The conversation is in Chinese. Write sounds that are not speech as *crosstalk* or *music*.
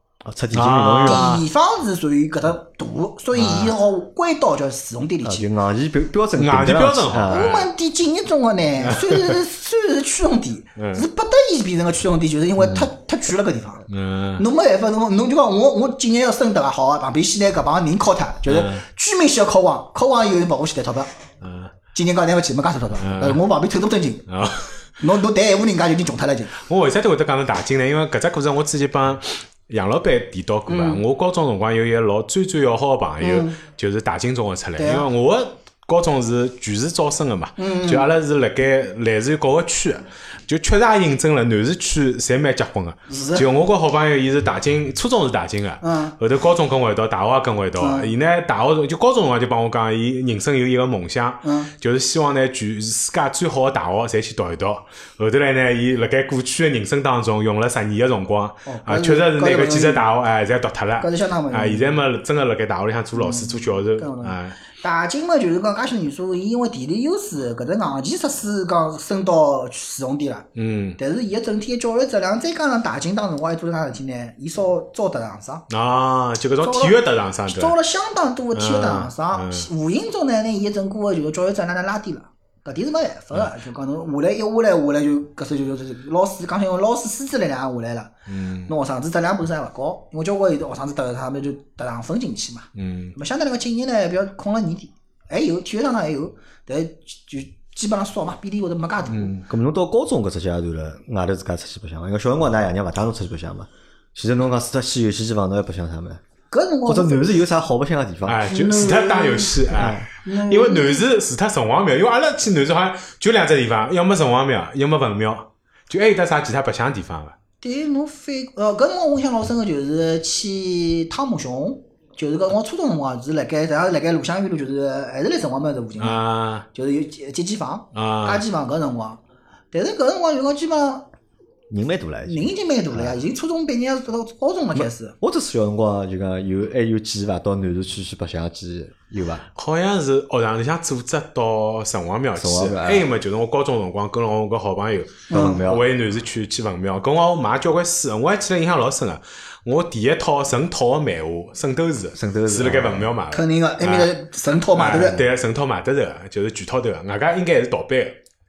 啊，出几斤运动员啊啊，地方是属于搿只大，所以伊好归到叫市重点里啊就去。硬件标标准硬件定得标上去准好啊我们点经营中学呢， *laughs* 虽然是虽然是区重点，啊嗯是不得已变成个区重点，就是因为太太贵了搿地方。嗯，侬没办法，侬侬就讲我我今年要升得伐？好啊，旁边先拿搿帮人敲脱，就是嗯居民先要敲光，敲光以后就保护先谈钞票。嗯，今年讲拿勿起，没介多钞票，嗯但是我旁边透透真情，啊。侬侬谈闲话人家就已经穷脱了已经。我为啥体会得讲到大金呢？因为搿只故事我之前帮杨老板提到过嗯啊。我高中辰光有一个老最最要好的朋友，就是大金中学出来，对啊因为我。高中是全市招生的嘛，嗯就阿拉是辣盖来自于各个区的，就确实也印证了南市区侪蛮结棍的。是就我个好朋友，伊是大金，初中是大金的，嗯后头高中跟我一道，大学也跟我一道的。嗯伊呢，大学就高中辰光就帮我讲，伊人生有一个梦想，嗯就是希望呢，全世界最好的大学侪去读一读。后头来呢，伊辣盖过去的人生当中用了十年的辰光哦，啊，搿是确实是拿搿搿是几只大学哎，侪读脱了。搿是相当勿容易嗯啊，现在嘛，真个辣盖大学里向做老师、做教搿勿授容易啊，大金嘛，就是讲介些元素，伊因为地理优势，搿只硬件设施讲升到市重点了。嗯但是伊个整体个教育质量，再加上大金当辰光还做了啥事体呢？伊招招特长生，啊，就搿种体育特长生对伐招了相当多个体育特长嗯生，无形中呢，拿伊个整个个就是教育质量呢拉低了。搿点是没办法个，嗯就讲侬下来一下来下来就搿首就就是老师，讲起来老师师资力量也下来了，嗯侬学生子质量本身也勿高，因为交关有的学生子得他们就特长分进去嘛。嗯那么相对来讲，今年呢，比较空了年底，还有体育场上还有，但是就就基本上少嘛，比例会得没介大。嗯咁侬到高中搿只阶段了，外头自家出去白相，因为小辰光㑚爷娘勿带侬出去白相嘛。现在侬讲除脱去游戏机房，侬还白相啥物事？搿辰或光者男士有啥好白啊相个地方？哎，就除脱打游戏哎，嗯因为南市除脱城隍庙，因为阿拉去南市好像就两只地方，要么城隍庙，要么文庙，就还有得啥其他白相地方伐？对侬反呃，搿辰光我印象老深个就是去汤姆熊，就是搿辰光初中辰光啊是辣盖，实际上是辣盖鲁湘玉路，就是还是辣城隍庙这附近，啊就是有接接机房、啊家，机房搿辰光。但是搿辰光就讲基本上人蛮大了。已经。人已经蛮大了啊呀，已经初中毕业到高中了开始。我只是小辰光就讲有还有记忆伐？到南市区去白相个记忆有伐？好像是学堂里向组织到城隍庙去哎城隍，庙还有么就是我高中辰光跟了我个好朋友，嗯到文庙。回南市区去文庙，搿辰光我买交关书，我还记得印象老深个。我第一套成套个漫画《圣斗士》，圣斗士是辣盖文庙买的肯，定个，埃面的神套嘛，对哎不对？对，圣套买得着，就是全套头的，外加应该还是盗版的，